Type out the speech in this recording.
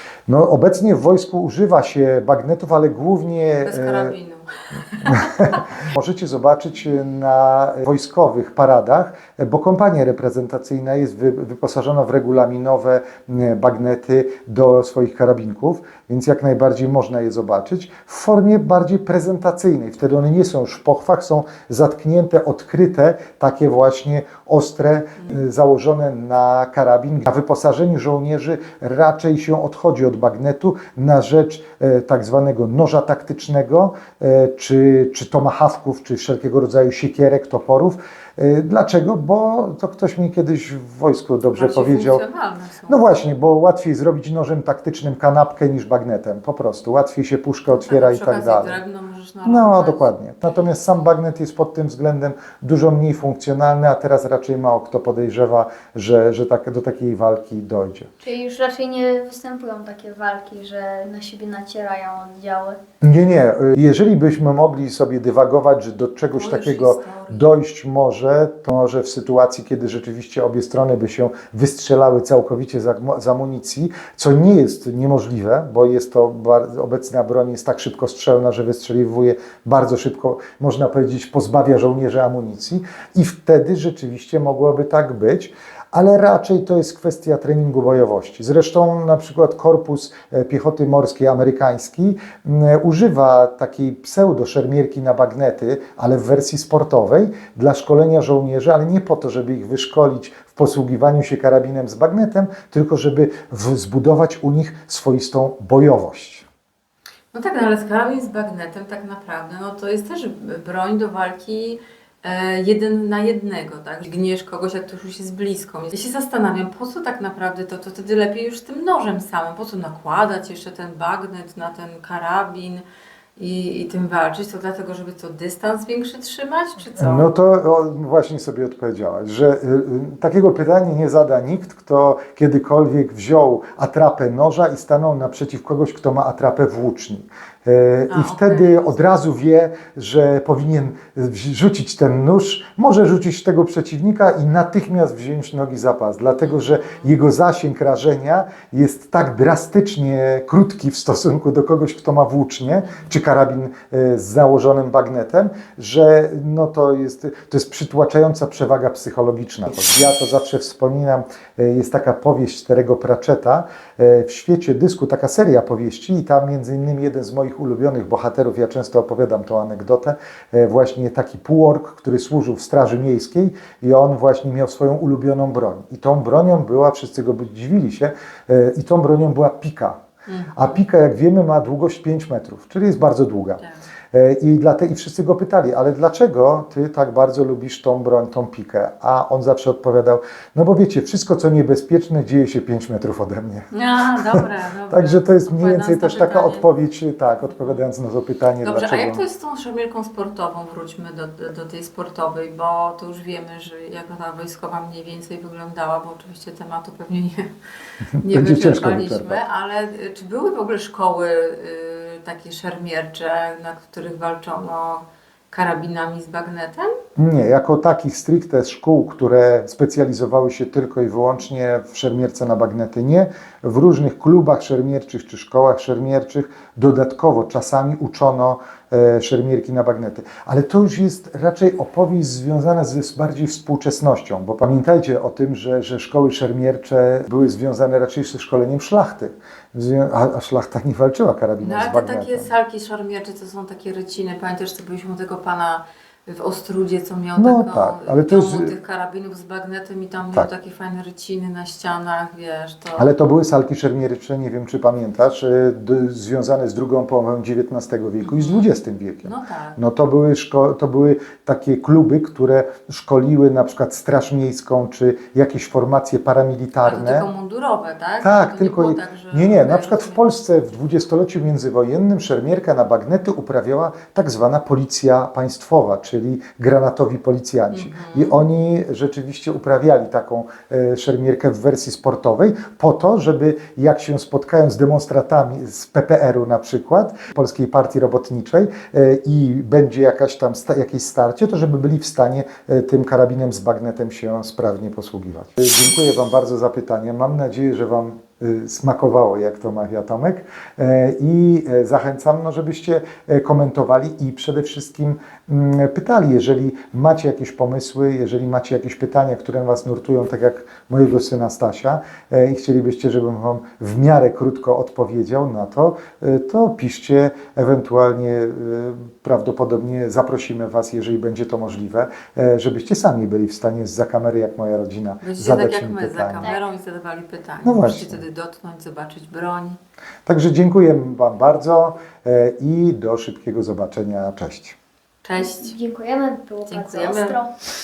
No, obecnie w wojsku używa się bagnetów, ale głównie Bez e, karabinu. możecie zobaczyć na wojskowych paradach, bo kompania reprezentacyjna jest wy- wyposażona w regulaminowe bagnety do swoich karabinków, więc jak najbardziej można je zobaczyć w formie bardziej prezentacyjnej. Wtedy one nie są już w pochwach, są zatknięte, odkryte, takie właśnie ostre, założone na karabin. Na wyposażeniu żołnierzy raczej się odchodzi od bagnetu na rzecz e, tak zwanego noża taktycznego, e, czy, czy tomahawków, czy wszelkiego rodzaju siekierek, toporów. E, Dlaczego? Bo to ktoś mi kiedyś w wojsku dobrze Bardziej powiedział. No właśnie, bo łatwiej zrobić nożem taktycznym kanapkę niż bagnetem. Po prostu. Łatwiej się puszkę otwiera i tak dalej. Drewno możesz No, narysować. dokładnie. Natomiast sam bagnet jest pod tym względem dużo mniej funkcjonalny, a teraz raczej mało kto podejrzewa, że, że tak, do takiej walki dojdzie. Czyli już raczej nie występują takie walki, że na siebie nacierają oddziały. Nie, nie. Jeżeli byśmy mogli sobie dywagować, że do czegoś już takiego historia. Dojść może, to może w sytuacji, kiedy rzeczywiście obie strony by się wystrzelały całkowicie z amunicji, co nie jest niemożliwe, bo jest to bardzo, obecna broń jest tak szybko strzelna, że wystrzeliwuje bardzo szybko, można powiedzieć, pozbawia żołnierzy amunicji i wtedy rzeczywiście mogłoby tak być. Ale raczej to jest kwestia treningu bojowości. Zresztą na przykład Korpus e, Piechoty Morskiej amerykański m, używa takiej pseudo-szermierki na bagnety, ale w wersji sportowej dla szkolenia żołnierzy, ale nie po to, żeby ich wyszkolić w posługiwaniu się karabinem z bagnetem, tylko żeby zbudować u nich swoistą bojowość. No tak, no ale karabin z bagnetem tak naprawdę, no to jest też broń do walki e, jeden na jednego, tak? Gniesz kogoś, jak już jest blisko. Ja się zastanawiam, po co tak naprawdę to, to wtedy lepiej już tym nożem samym, po co nakładać jeszcze ten bagnet na ten karabin i, i tym walczyć, to dlatego, żeby to dystans większy trzymać, czy co? No to o, właśnie sobie odpowiedziałaś, że y, y, takiego pytania nie zada nikt, kto kiedykolwiek wziął atrapę noża i stanął naprzeciw kogoś, kto ma atrapę włóczni. E, A, I wtedy okej. od razu wie, że powinien rzucić ten nóż, może rzucić tego przeciwnika i natychmiast wziąć nogi za pas, dlatego że jego zasięg rażenia jest tak drastycznie krótki w stosunku do kogoś, kto ma włócznie czy karabin e, z założonym bagnetem, że no to, jest, to jest przytłaczająca przewaga psychologiczna. Ja to zawsze wspominam, e, jest taka powieść Terego Pratchetta w świecie dysku, taka seria powieści i tam między innymi jeden z moich ulubionych bohaterów, ja często opowiadam tą anegdotę, e, właśnie taki półork, który służył w Straży Miejskiej i on właśnie miał swoją ulubioną broń. I tą bronią była, wszyscy go dziwili się, e, i tą bronią była pika. A pika, jak wiemy, ma długość 5 metrów, czyli jest bardzo długa. E, I, dlate, I wszyscy go pytali, ale dlaczego ty tak bardzo lubisz tą broń, tą pikę? A on zawsze odpowiadał, no bo wiecie, wszystko co niebezpieczne dzieje się 5 metrów ode mnie. A, dobra, dobra. Także to jest mniej więcej też taka pytanie. odpowiedź, tak, odpowiadając na to pytanie, Dobrze, dlaczego. a jak to jest z tą szermierką sportową? Wróćmy do, do, tej sportowej, bo to już wiemy, że jak ta wojskowa mniej więcej wyglądała, bo oczywiście tematu pewnie nie, nie wyczerpaliśmy, ale y, czy były w ogóle szkoły y, takie szermiercze, na których walczono karabinami z bagnetem? Nie, jako takich stricte szkół, które specjalizowały się tylko i wyłącznie w szermierce na bagnety, nie. W różnych klubach szermierczych czy szkołach szermierczych dodatkowo czasami uczono e, szermierki na bagnety. Ale to już jest raczej opowieść związana z bardziej współczesnością, bo pamiętajcie o tym, że, że szkoły szermiercze były związane raczej ze szkoleniem szlachty, a, a szlachta nie walczyła karabinem No ale z te bagnetem. takie salki szermiercze to są takie ryciny. Pamiętasz, co byliśmy u tego pana w Ostrudzie, co miał No taką tak, ale to jest- tych karabinów z bagnetem i tam miał Tak. takie fajne ryciny na ścianach, wiesz, to... Ale to były salki szermiercze, nie wiem czy pamiętasz, d- związane z drugą połową XIX wieku i z XX wiekiem. No tak. No to były, to były takie kluby, które szkoliły na przykład Straż Miejską czy jakieś formacje paramilitarne. tylko mundurowe, tak? Tak, to tylko. Nie, tak, że nie, nie. Na przykład w. Polsce w dwudziestoleciu międzywojennym szermierkę na bagnety uprawiała tak zwana policja państwowa, czyli granatowi policjanci. I oni rzeczywiście uprawiali taką e, szermierkę w wersji sportowej, po to, żeby jak się spotkają z demonstratami z PPR-u na przykład, Polskiej Partii Robotniczej e, i będzie jakaś tam jakieś starcie, to żeby byli w stanie e, tym karabinem z bagnetem się sprawnie posługiwać. Dziękuję Wam bardzo za pytanie. Mam nadzieję, że Wam smakowało, jak to mawia Tomek. E, I e, zachęcam, no, żebyście e, komentowali i przede wszystkim mm, pytali, jeżeli macie jakieś pomysły, jeżeli macie jakieś pytania, które Was nurtują, tak jak mojego syna Stasia i chcielibyście, żebym Wam w miarę krótko odpowiedział na to, to piszcie, ewentualnie prawdopodobnie zaprosimy Was, jeżeli będzie to możliwe, żebyście sami byli w stanie za kamery, jak moja rodzina, Będziecie zadać tak jak my za kamerą i zadawali pytania. No właśnie. Dotknąć, zobaczyć broń. Także dziękuję Wam bardzo e, i do szybkiego zobaczenia. Cześć. Cześć. Dziękujemy, było Dziękujemy. bardzo ostro.